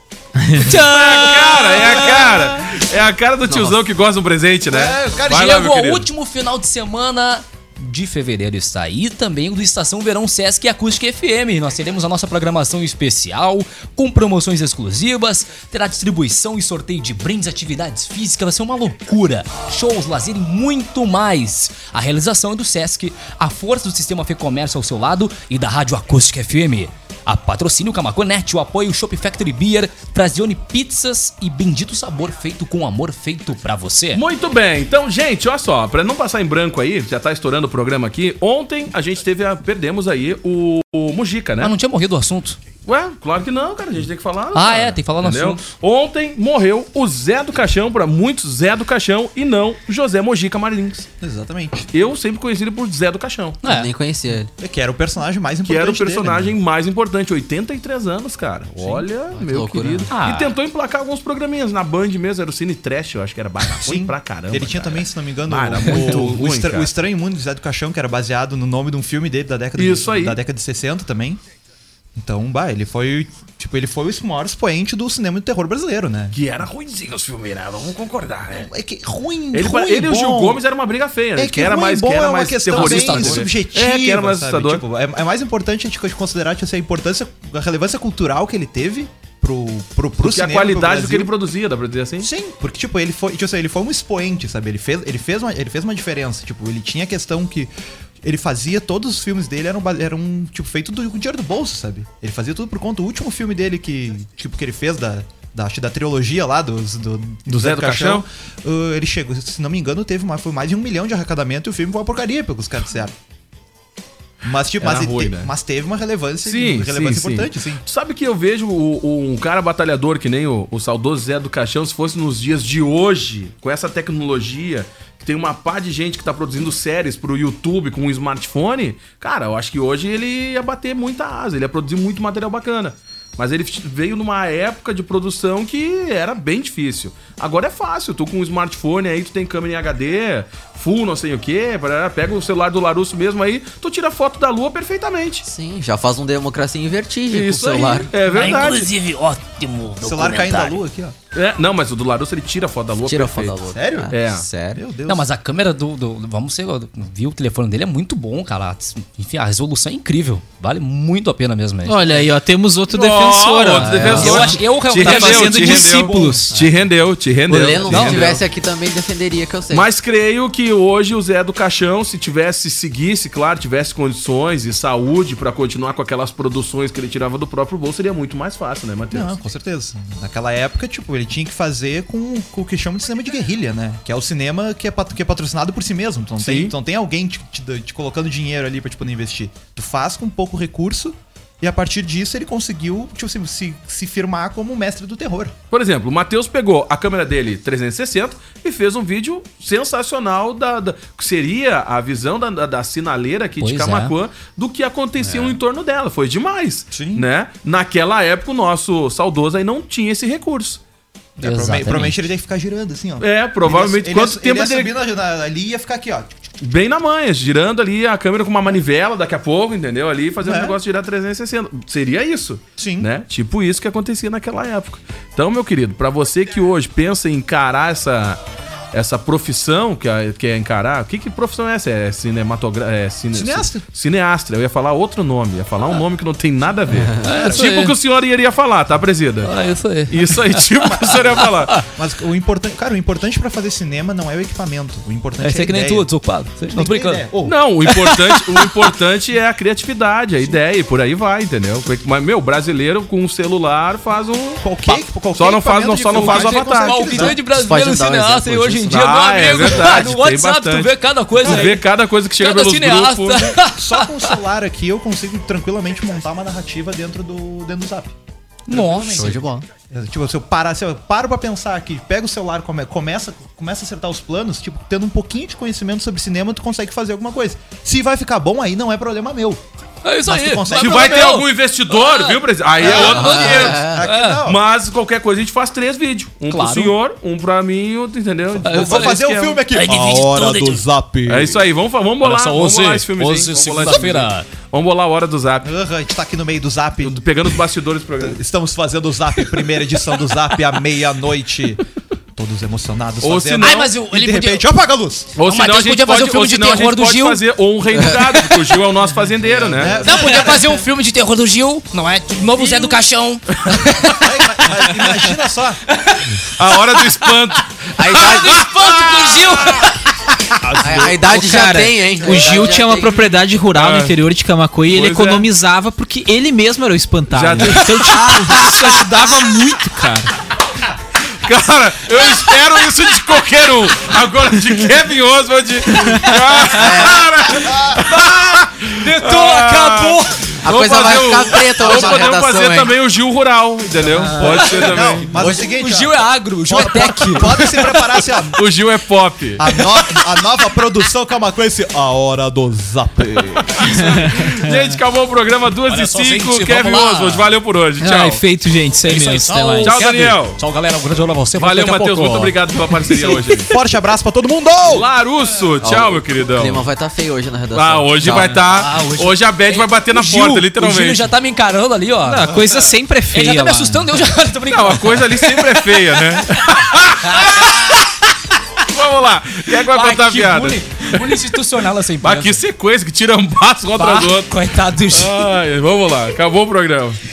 Cara, é a cara. Ah. É a cara do tiozão que gosta de um presente, né? É, cara, Vai lá, Diego, meu o querido. último final de semana de fevereiro está aí também o do Estação Verão Sesc e Acústica FM. Nós teremos a nossa programação especial com promoções exclusivas, terá distribuição e sorteio de brindes, atividades físicas, vai ser uma loucura. Shows, lazer e muito mais. A realização é do Sesc, a força do Sistema Fê Comércio ao seu lado e da Rádio Acústica FM. A patrocínio Camaconete, o apoio Shop Factory Beer, Frazione Pizzas e Bendito Sabor feito com amor feito pra você. Muito bem, então, gente, olha só, pra não passar em branco aí, já tá estourando o programa aqui. Ontem a gente teve a. Perdemos aí o, o Mujica, né? Ah, não tinha morrido o assunto. Ué, claro que não, cara. A gente tem que falar. Ah, cara. é, tem que falar no assunto. Ontem morreu o Zé do Caixão, pra muitos Zé do Caixão, e não José Mojica Marins. Exatamente. Eu sempre conheci ele por Zé do Caixão. É. Nem conhecia ele. É Que era o personagem mais Que importante era o dele, personagem né? mais importante, 83 anos, cara. Olha, meu loucura, querido. né? Ah. E tentou emplacar alguns programinhas na Band mesmo, era o Cine Trash, eu acho que era barra ruim Sim. pra caramba. Ele tinha cara. também, se não me engano, Ah, era o, muito o, ruim, Estra- cara. o Estranho Mundo de Zé do Caixão, que era baseado no nome de um filme dele da década, Isso de, aí. Da década de 60 também. Então, bah, ele foi. Tipo, ele foi o maior expoente do cinema de terror brasileiro, né? Que era ruimzinho os filmes, né? Vamos concordar, né? É que ruim, Ele, ruim ele e o Gil bom. Gomes era uma briga feia, né? É que, era ruim mais, bom que era é uma mais questão terrorista. bem né? subjetiva, é, que era mais sabe? assustador. Tipo, é, é mais importante a gente considerar tipo, assim, a importância, a relevância cultural que ele teve pro, pro, pro Porque a cinema. pro qualidade Brasil. do que ele produzia, dá pra dizer assim? Sim, porque, tipo, ele foi. Tipo, assim, ele foi um expoente, sabe? Ele fez, ele, fez uma, ele fez uma diferença. Tipo, ele tinha a questão que. Ele fazia, todos os filmes dele eram, ba- eram tipo, feito do, com dinheiro do bolso, sabe? Ele fazia tudo por conta. O último filme dele que, tipo, que ele fez da. Da, acho que da trilogia lá dos, do, Zé do Caixão. uh, ele chegou, se não me engano, teve mais, foi mais de um milhão de arrecadamento e o filme foi uma porcaria, pelos caras disseram. Mas, tipo, Era mas, ele ruim, te- né? mas teve uma relevância, Sim, relevância sim, importante, sim. sim. Tu sabe que eu vejo o- o- um cara batalhador que nem o, o saudoso Zé do Caixão, se fosse nos dias de hoje, com essa tecnologia, que tem uma pá de gente que tá produzindo séries pro YouTube com um smartphone, cara, eu acho que hoje ele ia bater muita asa, ele ia produzir muito material bacana. Mas ele veio numa época de produção que era bem difícil. Agora é fácil, tu com um smartphone aí, tu tem câmera em HD, full não sei o quê, parará, pega o celular do Larusso mesmo aí, tu tira foto da lua perfeitamente. Sim, já faz um democracia em vertigem com Isso o aí, celular. é Ah, verdade. inclusive, ó, ótimo O celular caindo da lua aqui, ó. É, não, mas o do Larusso ele tira a foto da lua. Tira a foto da perfeito. lua. Sério? Ah, É. Sério. Meu Deus. Não, mas a câmera do, do- Vamos ser. Viu o telefone dele é muito bom, cara. Enfim, a resolução é incrível. Vale muito a pena mesmo. É. Olha aí, ó, temos outro Ó, defensor. ó. outro defensor. Eu acho- eu Te tá rendeu, fazendo te rendeu. discípulos. Te rendeu, te O rendeu. Leno, te se rendeu. estivesse aqui também, defenderia, que eu sei. Mas creio que hoje o Zé do Caixão, se tivesse, seguisse, claro, tivesse condições e saúde pra continuar com aquelas produções que ele tirava do próprio bolso, seria muito mais fácil, né, Matheus? Não, com certeza. Naquela época, tipo, ele tinha que fazer com, com o que chamam de cinema de guerrilha, né? Que é o cinema que é, pat- que é patrocinado por si mesmo. Então, Sim. tem, então tem alguém te, te dando- te colocando dinheiro ali pra te poder investir. Tu faz com pouco recurso e a partir disso ele conseguiu tipo, se, se, se firmar como um mestre do terror. Por exemplo, o Matheus pegou a câmera dele 360 e fez um vídeo sensacional da, da- que seria a visão da, da, da sinaleira aqui de Pois é. Camacuã do que acontecia no entorno dela. Foi demais, Sim. né? Naquela época o nosso saudoso aí não tinha esse recurso. É, prova- Exatamente. provavelmente ele tem que ficar girando assim, ó. É, provavelmente. Ele ia- quanto ele, é tempo ele ia ele, subir na- na- ali e ia ficar aqui, ó. Bem na manha, girando ali a câmera com uma manivela daqui a pouco, entendeu? Ali fazendo o É. negócio girar 360. Seria isso. Sim. Né? Tipo isso que acontecia naquela época. Então, meu querido, pra você que hoje pensa em encarar essa essa profissão que é, que é encarar, que, que profissão é essa? É cinematogra... é cine- Cineasta. Ah. Cineastra. Eu ia falar outro nome, ia falar um nome que não tem nada a ver. É, isso tipo o aí. que o senhor iria falar, tá, presida? É, Ah, isso aí. Isso aí, tipo o que o senhor ia falar. Mas o importante, cara, o importante pra fazer cinema não é o equipamento. O importante É, sei que nem ideia. tu, desocupado. Não tô Tem que ter brincando. ideia. Ô, Não, o importante, o importante é a criatividade, a ideia, e por aí vai, entendeu? Mas, meu, brasileiro com um celular faz um. Qualquer, qualquer Só não faz- equipamento de só não faz o filmagem ele avatar. consegue Mas o utilizar. grande Pode brasileiro dar um cineasta exemplo e hoje em disso. dia, Ah, meu é amigo, verdade, no tem WhatsApp tu bastante. vê cada coisa Tu aí. vê cada coisa que chega Cada pelos cineasta. grupos. né? Só com o celular aqui eu consigo tranquilamente montar uma narrativa dentro do, dentro do zap. Show de bola. Tipo, se eu parar, se eu paro pra pensar aqui, pega o celular, come, começa, começa a acertar os planos, tipo, tendo um pouquinho de conhecimento sobre cinema, tu consegue fazer alguma coisa. Se vai ficar bom, aí não é problema meu. É isso Mas aí. tu consegue- Se pro vai ter Gabriel. algum investidor, Ah. viu, presidente? Aí é outro 500. Aqui não. Mas qualquer coisa a gente faz três vídeos. Um Claro. pro senhor, um pra mim, e outro, entendeu? Eu vou fazer um filme aqui. divide tudo, divide tudo. zap. É isso aí, vamos, fa- vamos bolar, Olha só, vamos 11, bolar esse filmezinho. 11, vamos bolar esse segunda-feira. filmezinho. Vamos bolar a hora do zap. Aham, a gente tá aqui no meio do zap. Pegando os bastidores do programa. Estamos fazendo o zap, primeira edição do zap, à meia-noite. Todos emocionados. Ou fazendo. senão- Ai, mas eu- e ele de podia- repente, apaga a luz. Ou O senão Matheus a gente podia fazer pode, um filme ou de senão a terror gente do pode Gil. fazer ou um rei do gado, porque o Gil é o nosso fazendeiro, né? Não, podia fazer um filme de terror do Gil, não é? De Novo Zé do Caixão. Ai, mas- mas imagina só. A hora do espanto. A Ah, idade, do espanto com o Gil. a, a idade já Cara, tem, hein? A O idade Gil já tinha uma tem. propriedade Ah. rural no interior de Camacuã e ele Pois é. economizava porque ele mesmo era o espantalho. Já Ah. tem- Então, tipo, isso ajudava muito, cara. Cara, eu espero isso de qualquer um. Agora de Kevin Oswald. Cara! Então Ah. acabou. A Vamos coisa vai fazer ficar o- preta hoje na Podemos redação, fazer hein? Ah. também o Gil Rural, entendeu? Pode ser Não, também. mas é o seguinte, O ó. Gil é agro, o Gil é tech. Podem se preparar assim, ó. O Gil é pop. Ah. A, no- a nova produção calma com esse A Hora do Zap. Gente, acabou o programa 2 e Olha só, 5. gente, Kevin vamos lá. Oswald, valeu por hoje. Tchau. Ah, feito, gente. Isso aí É Isso aí, mesmo. até mais. Tchau, Kevin. Daniel. Tchau, galera. Um grande abraço pra você. Valeu, Daqui a Matheus. pouco. Muito obrigado pela parceria hoje. Forte abraço pra todo mundo! É. Larusso, tchau, meu O queridão. clima vai tá estar feio hoje na redação. Ah, hoje vai estar. Ah, hoje... hoje- a Bad vai bater na O Gil, porta, O Gil Tá literalmente. já tá me encarando ali, ó. Ah, A coisa sempre é feia. Ele já tá me lá. assustando, eu já tô Não, brincando. a coisa ali sempre é feia, né? Vamos lá. Quem é que vai Ah, contar a que piada? bullying- bullying institucional essa Bah, empresa. que sequência, que tira um passo contra Bah, os outros. Coitado do Gil. Ai, vamos lá, acabou o programa.